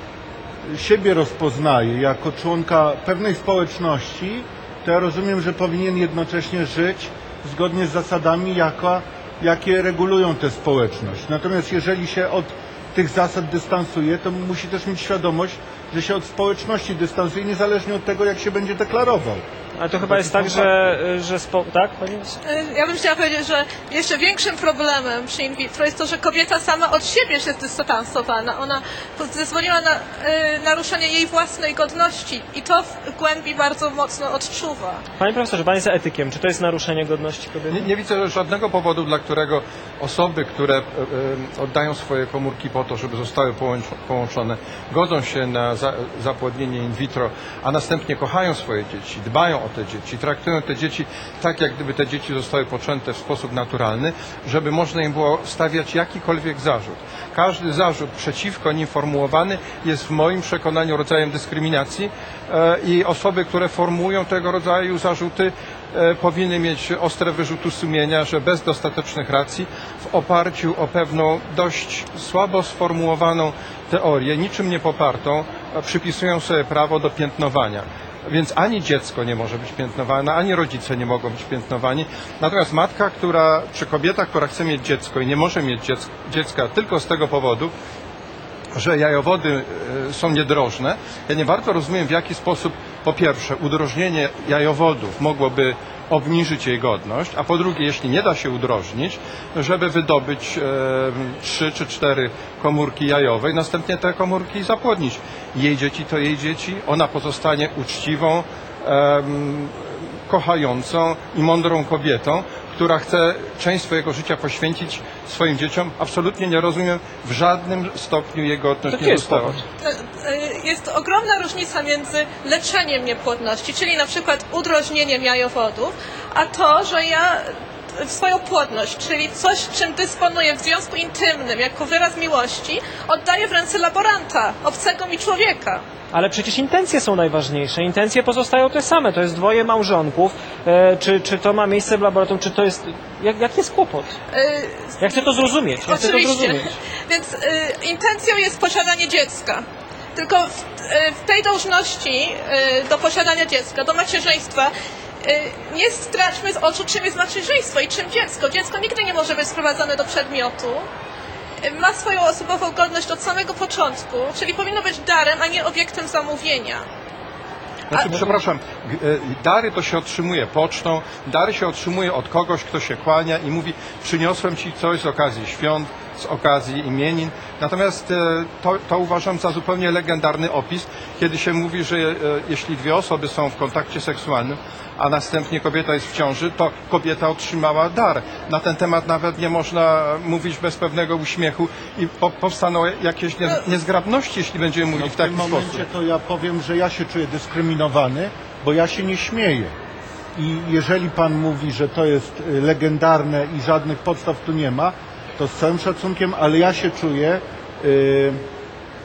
siebie rozpoznaje jako członka pewnej społeczności, to ja rozumiem, że powinien jednocześnie żyć zgodnie z zasadami, jakie regulują tę społeczność. Natomiast jeżeli się od tych zasad dystansuje, to musi też mieć świadomość, że się od społeczności dystansuje, niezależnie od tego, jak się będzie deklarował. Ale to chyba jest tak, że, że spo... tak, pani? Y, Ja bym chciała powiedzieć, że jeszcze większym problemem przy in vitro jest to, że kobieta sama od siebie jest dystansowana. Ona zezwoliła na y, naruszenie jej własnej godności i to w głębi bardzo mocno odczuwa. Panie profesorze, pan jest etykiem. Czy to jest naruszenie godności kobiety? Nie, nie widzę żadnego powodu, dla którego osoby, które e, oddają swoje komórki po to, żeby zostały połącz- połączone, godzą się na za, zapłodnienie in vitro, a następnie kochają swoje dzieci, dbają o te dzieci, traktują te dzieci tak, jak gdyby te dzieci zostały poczęte w sposób naturalny, żeby można im było stawiać jakikolwiek zarzut. Każdy zarzut przeciwko nim formułowany jest w moim przekonaniu rodzajem dyskryminacji e, i osoby, które formułują tego rodzaju zarzuty, e, powinny mieć ostre wyrzuty sumienia, że bez dostatecznych racji, w oparciu o pewną dość słabo sformułowaną teorię, niczym nie popartą, e, przypisują sobie prawo do piętnowania. Więc ani dziecko nie może być piętnowane, ani rodzice nie mogą być piętnowani. Natomiast matka, która, czy kobieta, która chce mieć dziecko i nie może mieć dziecka, tylko z tego powodu, że jajowody e, są niedrożne. Ja nie bardzo rozumiem, w jaki sposób, po pierwsze, udrożnienie jajowodów mogłoby obniżyć jej godność, a po drugie, jeśli nie da się udrożnić, żeby wydobyć e, trzy czy cztery komórki jajowe i następnie te komórki zapłodnić. Jej dzieci to jej dzieci, ona pozostanie uczciwą, em, kochającą i mądrą kobietą, która chce część swojego życia poświęcić swoim dzieciom. Absolutnie nie rozumiem w żadnym stopniu jej godność To nie jest została. Jest ogromna różnica między leczeniem niepłodności, czyli na przykład udrożnieniem jajowodów, a to, że ja swoją płodność, czyli coś, czym dysponuję w związku intymnym, jako wyraz miłości, oddaję w ręce laboranta, obcego mi człowieka. Ale przecież intencje są najważniejsze. Intencje pozostają te same. To jest dwoje małżonków. E, czy, czy to ma miejsce w laboratorium, czy to jest... Jak, jaki jest kłopot? Y, Ja chcę to zrozumieć. Ja chcę to Oczywiście. zrozumieć. Więc y, intencją jest posiadanie dziecka. Tylko w, y, w tej dążności y, do posiadania dziecka, do macierzyństwa, y, nie straćmy z oczu, czym jest macierzyństwo i czym dziecko. Dziecko nigdy nie może być sprowadzane do przedmiotu. Ma swoją osobową godność od samego początku, czyli powinno być darem, a nie obiektem zamówienia. Znaczy, przepraszam, dary to się otrzymuje pocztą, dary się otrzymuje od kogoś, kto się kłania i mówi, przyniosłem ci coś z okazji świąt, z okazji imienin. Natomiast e, to, to uważam za zupełnie legendarny opis, kiedy się mówi, że e, jeśli dwie osoby są w kontakcie seksualnym, a następnie kobieta jest w ciąży, to kobieta otrzymała dar. Na ten temat nawet nie można mówić bez pewnego uśmiechu i po, powstaną jakieś nie, niezgrabności, jeśli będziemy mówili No w w taki tym momencie sposób. to ja powiem, że ja się czuję dyskryminowany, bo ja się nie śmieję. I jeżeli pan mówi, że to jest y, legendarne i żadnych podstaw tu nie ma, to z całym szacunkiem, ale ja się czuję, y,